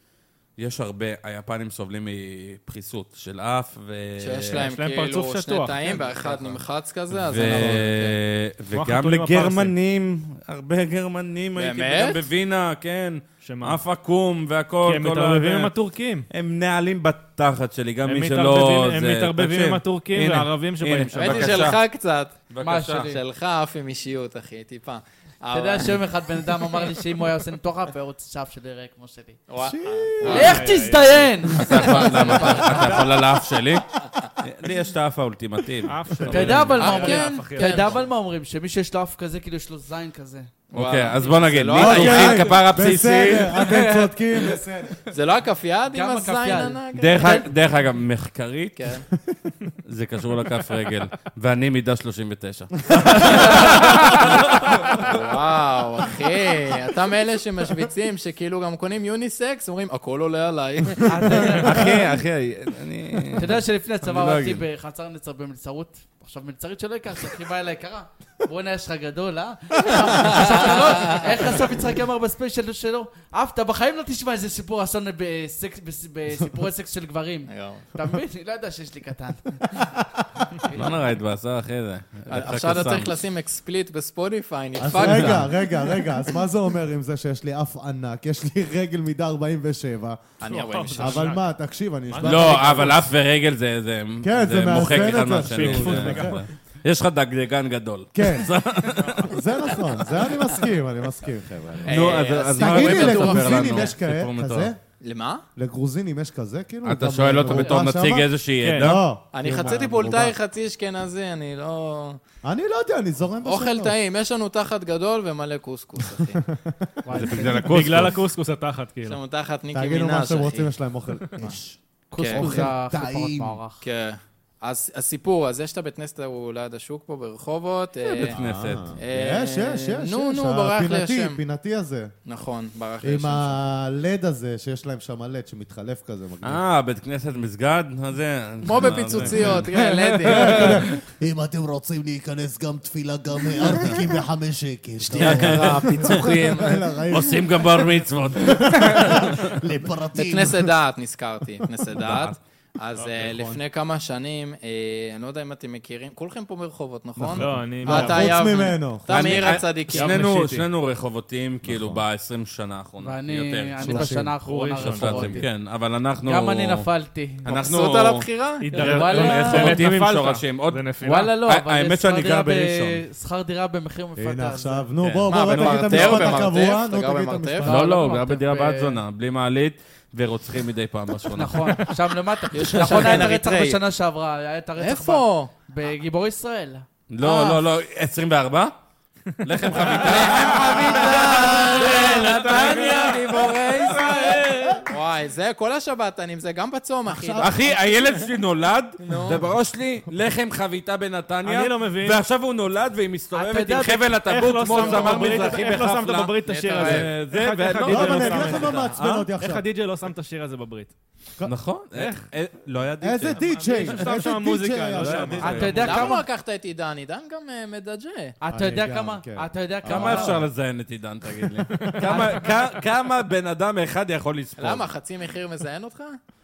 יש הרבה, היפנים סובלים מפחיסות של אף ו... אה, שיש להם יש להם כאילו פרצוף שני שטוח. תאים כן, ואחד נמחץ כזה, אז ו... זה נכון. כמו וגם החתולים לגרמנים, הרבה גרמנים הייתי, באמת? וגם בווינה, כן. שמה? אף עקום והכל, כי הם כל מתערבבים ה- עם הטורקים. הם נעלים בתחת שלי, גם הם מי שלא... מתערבבים- הם זה- מתערבבים תקשיב, עם הטורקים הנה, והערבים שבאים הנה, שם. האמת היא בבקשה, שלך קצת, מה בבקשה. שלי? שלך אף עם אישיות, אחי, טיפה. אתה יודע שיום אחד בן אדם אמר לי שאם הוא היה עושה ניתוח אף, הוא היה רוצה שאף שלי יראה כמו שלי. לך תזדיין! אה, אתה יכול- למה? אתה יכול על האף שלי? לי יש את האף האולטימטיבי. אף אתה יודע אבל מה אה, אומרים? כן, אתה יודע אבל מה אומרים? שמי שיש לו אף כזה, כאילו יש לו זין כזה. אוקיי, אז בוא נגיד, לא מי היה. תומכים כפרה בסיסית? בסדר, אתם צודקים, בסדר. זה לא הכף יד עם גם הכף הזין יד. ענק? דרך כן. אג- דרך אגב, מחקרית, כן. זה קשור לכף רגל, ואני מידה 39. וואו, אחי, אתה מאלה שמשוויצים, שכאילו גם קונים יוניסקס, אומרים, הכל עולה עליי. אחי, אחי, אני... אתה יודע שלפני הצבא אני לא עבדתי אגיד. בחצר נצר במלצרות? עכשיו, מלצרית שלא ייקח, זאת חיבה אליי יקרה. בואנה, יש לך גדול, אה? עכשיו, אתה לא- איך אסף יצחק אמר בספיישל שלו? אף, אתה בחיים לא תשמע איזה סיפור אסון בסקס- בס- בסיפורי סקס של גברים. יואו. אתה מבין? אני לא יודע שיש לי קטן. לא נורא התבאסה אחרי זה. עכשיו אתה קסאם. צריך לשים אקספליט בספוטיפיי, אז נדפקת. רגע, רגע, רגע, אז מה זה אומר עם זה שיש לי אף ענק, יש לי רגל מידה 47, אני 46. זה אבל ענק. מה, תקשיב, אני נשבע... לא, אבל אף ורגל זה- זה כן, זה זה מוחק מאזן אחד את מהשני. השילוב, זה- נכון. זה- יש לך דגדגן גדול. כן, זה נכון, זה אני מסכים, אני מסכים, חבר'ה. אה, נו, אז- אז אז מה תגיד באמת לי, תספר לגרוזינים לנו? יש כאלה- סיפור כזה? מתואר. למה? לגרוזינים יש כזה, כאילו? אתה גם שואל אותו מרובע בתור נציג שמה? איזושהי כן. עדה? לא. אני כאילו, חצי מה, טיפולטאי, מרובע. חצי אשכנזי, אני לא... אני לא יודע, אני זורם בשלטון. אוכל טעים, יש לנו תחת גדול ומלא קוסקוס, אחי. זה בגלל הקוסקוס. בגלל הקוסקוס התחת, יש כאילו. לנו תחת ניקי תגידו מה מינש, שאתם אחי. רוצים, יש להם אוכל אש. קוסקוס אוכל זה הכי פחות טעים. מערך. כן. אז הסיפור, אז יש את הבית כנסת ההוא ליד השוק פה ברחובות. אה, בית כנסת. אה, יש, יש, יש. נו, יש, נו, ברח לי הפינתי, השם. פינתי הזה. נכון, ברח לי עם השם. הלד הזה, שיש להם שם הלד שמתחלף כזה, מגניב. אה, בית כנסת מסגד? אז זה... כמו זה- בפיצוציות, כן, לדי. אם אתם רוצים להיכנס גם תפילה, גם ארטיקים בחמש שקל. לא, שתייה קרה, פיצוחים. עושים גם בר מצוות. לפרטים. בכנסת דעת נזכרתי, כנסת דעת. אז אה, לפני כמה שנים, אה, אני לא יודע אם אתם מכירים, כולכם פה מרחובות, נכון? לא, אני... אה, אתה חוץ יבנה. ממנו. אתה אני- מעיר אני- הצדיקים. שנינו, משיטי. שנינו רחובותיים, כאילו, ב-20 שנה האחרונה. ואני אני יותר. שלושים. בשנה האחרונה ראשון, רחובות. שלושים, כן, אבל אנחנו... גם אני נפלתי. אנחנו... מבסוט על הבחירה? הידרדר- וואלה. רחובותים עם לא, נפלת. שורשים. עוד- זה נפילה. וואלה לא, ה- אבל האמת זה שכר שאני דירה גר ב- בראשון. שכר דירה במחיר מפתח. הנה זה- עכשיו, נו, בוא, מה, בוא, בנווארטר, תגיד את המשפט במרתף? הקבוע, אתה נו, גר תגיד את במרתף? המשפט. לא, לא, לא, גר בדירה ב- אה, בת זונה, בלי מעלית, ורוצחים מדי פעם בשכונה. נכון, שם למטה. יש לך נכון, היה את שכן הרצח אריתראי. בשנה שעברה, היה את הרצח... איפה? ב- בגיבור ישראל. אה. לא, לא, לא, 24? לחם חביתה? כן, אה, נתניה, גיבורי ישראל. וואי, זה כל השבת אני עם זה, גם בצום, אחי. אחי, הילד שלי נולד, ובראש שלי לחם חביתה בנתניה. אני לא מבין. ועכשיו הוא נולד והיא אתה מסתובבת יודע, עם חבל איך הטבור לא כמו שמת זמר בברית- מזרחי איך לא שמת בחפלה. בברית את השיר נטע הזה? אה, איך- זה, איך ולא, הדיג'יי לא, אבל אבל לא אני שם אגיד לך את מה זה? מעצבן אה? אותי איך עכשיו. הדיג'יי לא שם את השיר הזה בברית? נכון, איך? אה, לא היה דיג'יי. איזה די-ג'יי, מישהו שם איזה שם די-ג'יי מוזיקה, היה לא שם. יודע. אתה יודע למה לא כמה... לקחת את עידן? עידן גם אה, מדג'ה. אתה יודע גם, כמה... כן. אתה יודע כמה כמה... אפשר לזיין את עידן, תגיד לי? כמה- כ- כמה בן אדם אחד יכול לספור? למה, לא- חצי מחיר מזיין אותך?